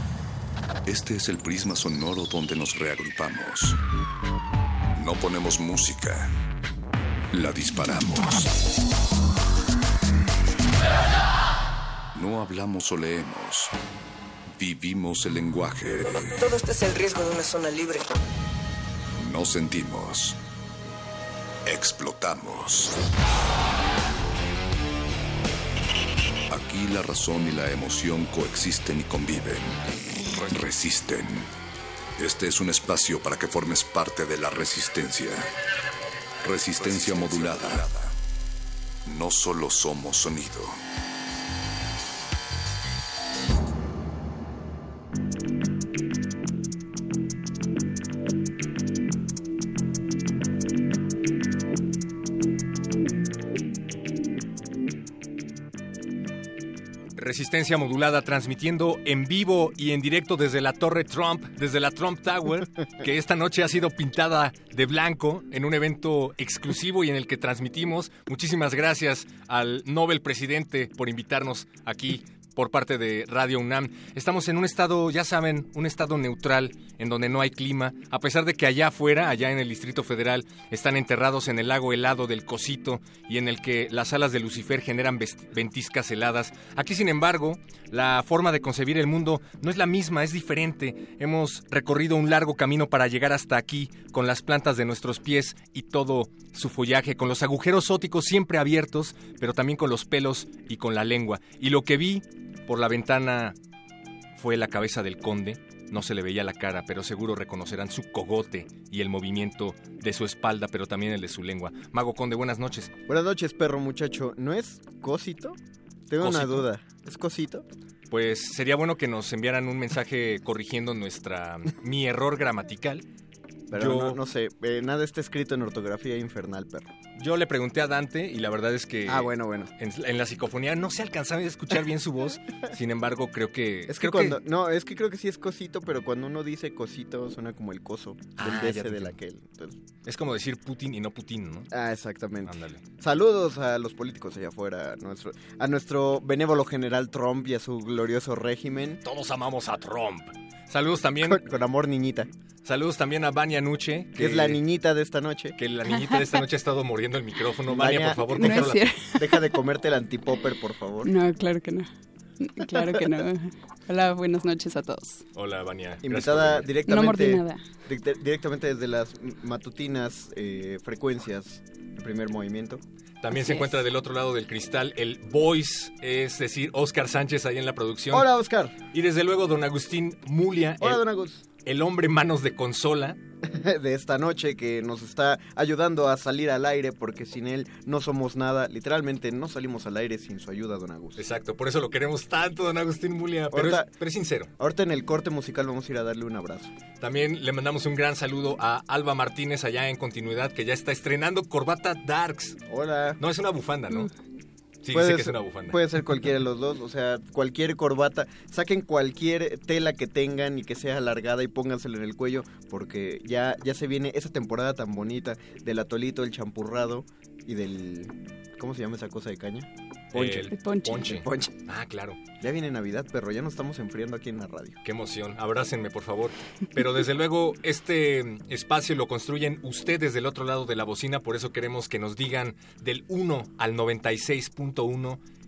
Este es el prisma sonoro donde nos reagrupamos. No ponemos música, la disparamos. No hablamos o leemos. Vivimos el lenguaje. Todo esto es el riesgo de una zona libre. No sentimos. Explotamos. La razón y la emoción coexisten y conviven. Resisten. Este es un espacio para que formes parte de la resistencia. Resistencia modulada. No solo somos sonido. Resistencia modulada transmitiendo en vivo y en directo desde la Torre Trump, desde la Trump Tower, que esta noche ha sido pintada de blanco en un evento exclusivo y en el que transmitimos. Muchísimas gracias al Nobel presidente por invitarnos aquí por parte de Radio UNAM. Estamos en un estado, ya saben, un estado neutral, en donde no hay clima, a pesar de que allá afuera, allá en el Distrito Federal, están enterrados en el lago helado del Cosito y en el que las alas de Lucifer generan ventiscas heladas. Aquí, sin embargo, la forma de concebir el mundo no es la misma, es diferente. Hemos recorrido un largo camino para llegar hasta aquí, con las plantas de nuestros pies y todo su follaje, con los agujeros óticos siempre abiertos, pero también con los pelos y con la lengua. Y lo que vi por la ventana fue la cabeza del conde. No se le veía la cara, pero seguro reconocerán su cogote y el movimiento de su espalda, pero también el de su lengua. Mago Conde, buenas noches. Buenas noches, perro muchacho. ¿No es cosito? Tengo una duda. ¿Es cosito? Pues sería bueno que nos enviaran un mensaje corrigiendo nuestra mi error gramatical pero no, sé, eh, nada está escrito en ortografía infernal, perro. Yo le pregunté a Dante y la verdad es que. Ah, bueno, bueno. En, la psicofonía no se alcanzaba a escuchar bien su voz. sin embargo, creo que. Es que cuando. No, es que creo que sí es cosito, pero cuando uno dice cosito suena como el coso ah, del DC de aquel. Es como decir Putin y no Putin, ¿no? Ah, exactamente. Ándale. Saludos a los políticos allá afuera, a nuestro, a nuestro benévolo general Trump y a su glorioso régimen. Todos amamos a Trump. Saludos también. con amor, niñita. Saludos también a Vania Nuche. Que, es la niñita de esta noche. Que la niñita de esta noche ha estado mordiendo el micrófono. Vania, por favor, no Deja de comerte el antipopper, por favor. No, claro que no. Claro que no. Hola, buenas noches a todos. Hola, Vania. Invitada directamente, no nada. directamente desde las matutinas eh, frecuencias del primer movimiento. También se encuentra del otro lado del cristal el voice, es decir, Oscar Sánchez ahí en la producción. Hola, Oscar. Y desde luego don Agustín Mulia. Hola, don Agustín el hombre manos de consola. de esta noche que nos está ayudando a salir al aire porque sin él no somos nada. Literalmente no salimos al aire sin su ayuda, don Agustín. Exacto, por eso lo queremos tanto, don Agustín Mulia. Pero, es, sincero. Ahorita en el corte musical vamos a ir a darle un abrazo. También le mandamos un gran saludo a Alba Martínez allá en continuidad que ya está estrenando Corbata Darks. Hola. No, es una bufanda, ¿no? Mm. Sí, puede, que es una bufanda. Puede ser cualquiera de los dos, o sea, cualquier corbata. Saquen cualquier tela que tengan y que sea alargada y póngansela en el cuello, porque ya, ya se viene esa temporada tan bonita del atolito, el champurrado y del... ¿Cómo se llama esa cosa de caña? Ponche. El ponche. ponche. Ah, claro. Ya viene Navidad, perro, ya nos estamos enfriando aquí en la radio. Qué emoción. Abrácenme, por favor. Pero desde luego, este espacio lo construyen ustedes del otro lado de la bocina, por eso queremos que nos digan del 1 al 96.1